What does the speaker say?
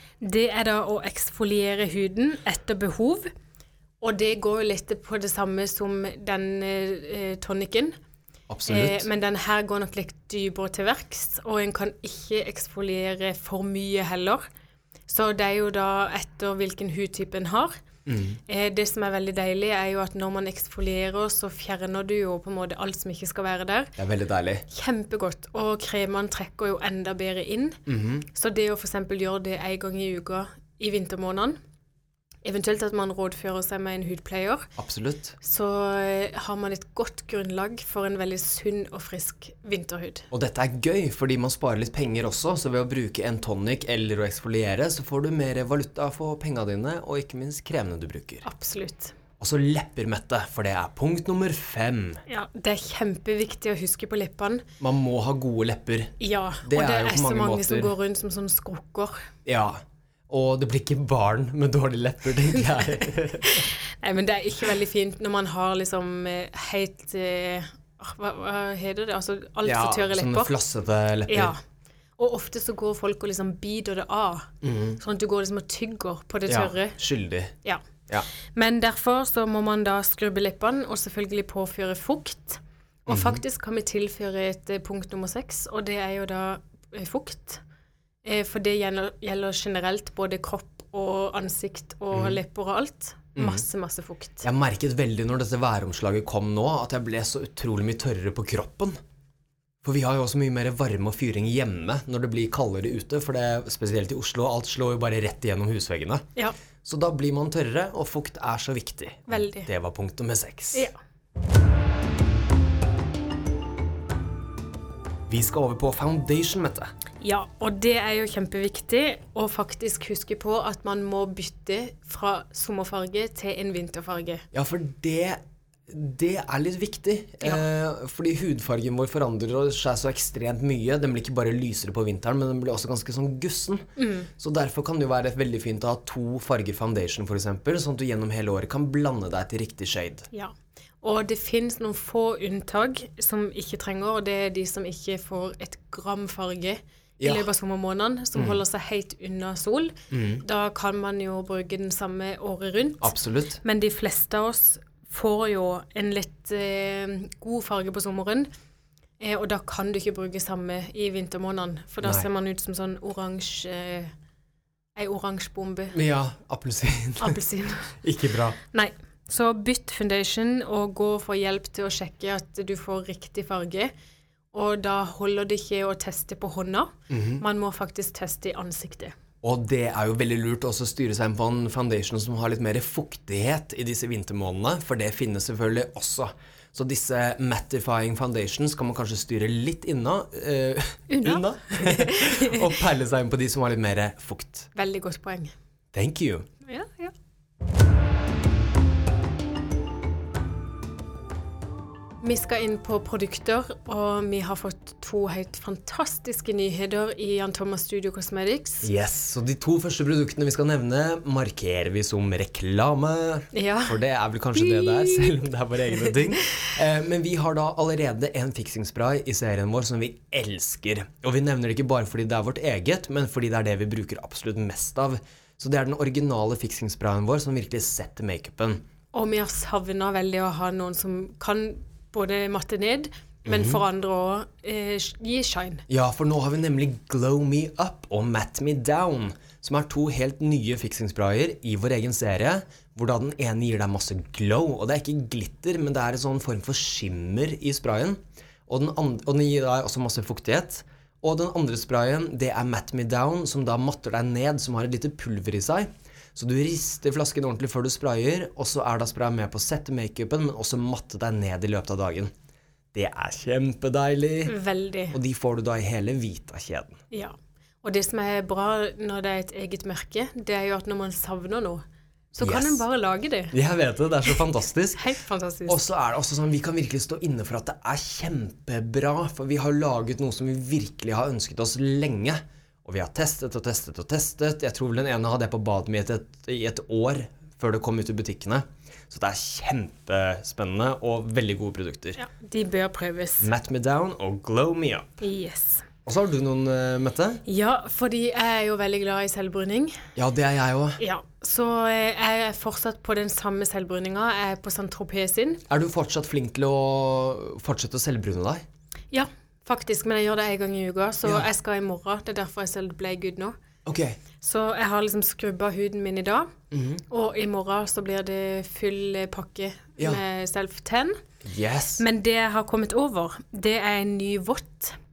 Det er da å eksfoliere huden etter behov. Og det går jo litt på det samme som den eh, tonicen. Eh, Absolutt. men den her går nok litt dypere til verks, og en kan ikke eksfoliere for mye heller. Så det er jo da etter hvilken hudtype en har. Eh, det som er veldig deilig, er jo at når man eksfolierer, så fjerner du jo på en måte alt som ikke skal være der. Det er veldig deilig. Kjempegodt. Og kremene trekker jo enda bedre inn. Så det å f.eks. gjøre det en gang i uka i vintermånedene, eventuelt at man rådfører seg med en hudpleier, Absolutt. så eh, har man et godt grunnlag for en veldig sunn og frisk vinterhud. Og dette er gøy, fordi man sparer litt penger også, så ved å bruke en tonic eller å eksfoliere, så får du mer valuta for penga dine, og ikke minst kremene du bruker. Absolutt. Og så lepper, Mette, for det er punkt nummer fem. Ja, det er kjempeviktig å huske på leppene. Man må ha gode lepper. Ja, Det og det er er, jo på så mange mange som måter- går rundt som sånne skrukker. Ja. Og det blir ikke barn med dårlige lepper, tenker jeg. Nei, men det er ikke veldig fint når man har liksom eh, helt eh, ah, hva, hva heter det? Altså altfor Ja, tørre sånne lepper. flassete lepper. Ja. Og ofte så går folk og liksom biter det av. Sånn at du går liksom og tygger på det Mm. Ja, tørre. skyldig. Ja. Ja. Men derfor så må man da skrubbe leppene og selvfølgelig påføre fukt. Og faktisk kan vi tilføre et eh, punkt nummer seks, og det er jo da eh, fukt. Eh, For det gjelder, gjelder generelt både kropp og ansikt og lepper og alt. Masse, masse fukt. Jeg merket veldig når dette væromslaget kom nå, at jeg ble så utrolig mye tørrere på kroppen. For vi har jo også mye mer varme og fyring hjemme når det blir kaldere ute, for det, spesielt i Oslo, alt slår jo bare rett igjennom husveggene. Ja. Så da blir man tørrere, og fukt er så viktig. Veldig. Det var punkt nummer seks. ja. Vi skal over på foundation, Mette. Ja, og det er jo kjempeviktig å faktisk huske på at man må bytte fra sommerfarge til en vinterfarge. Ja, for det, det er litt viktig. Eh, fordi hudfargen vår forandrer seg så ekstremt mye. Den blir ikke bare lysere på vinteren, men den blir også ganske sånn gussen. Så derfor kan det jo være veldig fint å ha to farger foundation, f.eks., sånn at du gjennom hele året kan blande deg til riktig shade. Ja. Og det finnes noen få unntak som ikke trenger, og det er de som ikke får et gram farge i Ja. Mm. løpet av sommermånedene, som holder seg helt unna sol. Da kan man jo bruke den samme året rundt. Absolutt. Men de fleste av oss får jo en litt eh, god farge på sommeren, eh, og da kan du ikke bruke samme i vintermånedene, for da Nei. ser man ut som sånn oransje eh, Ei oransje bombe. Ja, appelsin. Appelsin. ikke bra. Nei. Så bytt foundation og gå for hjelp til å sjekke at du får riktig farge. Og da holder det ikke å teste på hånda. Man må faktisk teste i ansiktet. Og det er jo veldig lurt også å styre seg inn på en foundation som har litt mer fuktighet i disse vintermånedene, for det finnes selvfølgelig også. Så disse mattifying foundations kan man kanskje styre litt inna, eh, Unna. og perle seg inn på de som har litt mer fukt. Veldig godt poeng. Thank you. Ja, ja. Vi skal inn på produkter, og vi har fått to helt fantastiske nyheter i Jan Thomas Studio Cosmetics. Yes, Så de to første produktene vi skal nevne, markerer vi som reklame. Ja. For det er vel kanskje det det er, selv om det er våre egne ting. Eh, Men vi har da allerede en fiksingspray i serien vår som vi elsker. Og vi nevner det ikke bare fordi det er vårt eget, men fordi det er det vi bruker absolutt mest av. Så det er den originale fiksingsprayen vår som virkelig setter makeupen. Og vi har savna veldig å ha noen som kan både matte ned, men Mhm. for andre òg eh, gi shine. Ja, for nå har vi nemlig Glow Me Up og Matt Me Down, som er to helt nye fiksingssprayer i vår egen serie, hvor da den ene gir deg masse glow, og det er ikke glitter, men det er en sånn form for skimmer i sprayen, og den, and- og den gir deg også masse fuktighet. Og den andre sprayen, det er Matt Me Down, som da matter deg ned, som har et lite pulver i seg. Så du rister flasken ordentlig før du sprayer, og så er da sprayen med på å sette makeupen, men også matte deg ned i løpet av dagen. Det er kjempedeilig. Veldig. Og de får du da i hele Vita-kjeden. Ja. Og det som er bra når det er et eget merke, det er jo at når man savner noe, så kan Yes. en bare lage det. Jeg vet det, det er så fantastisk. Helt fantastisk. Og så er det også sånn, Vi kan virkelig stå inne for at det er kjempebra, for vi har laget noe som vi virkelig har ønsket oss lenge. Og vi har testet og testet og testet. Jeg tror vel den ene hadde jeg på badet mitt et, i et år før det kom ut i butikkene. Så det er kjempespennende og veldig gode produkter. Ja, de bør prøves. Matt me down og glow me up. Yes. Og så har du noen, eh, Mette? Ja, fordi jeg er jo veldig glad i selvbruning. Ja, det er jeg òg. Ja. Så eh, jeg er fortsatt på den samme selvbruninga. Jeg er på Saint-Tropez sin. Er du fortsatt flink til å fortsette å selvbrune deg? Ja, faktisk. Men jeg gjør det en gang i uka, så Ja. jeg skal i morgen. Det er derfor jeg selv ble good nå. Ok. Så jeg har liksom skrubba huden min i dag. Mhm. Og i morgen så blir det full eh, pakke Ja. med self-ten. Yes. Men det jeg har kommet over, det er en ny vått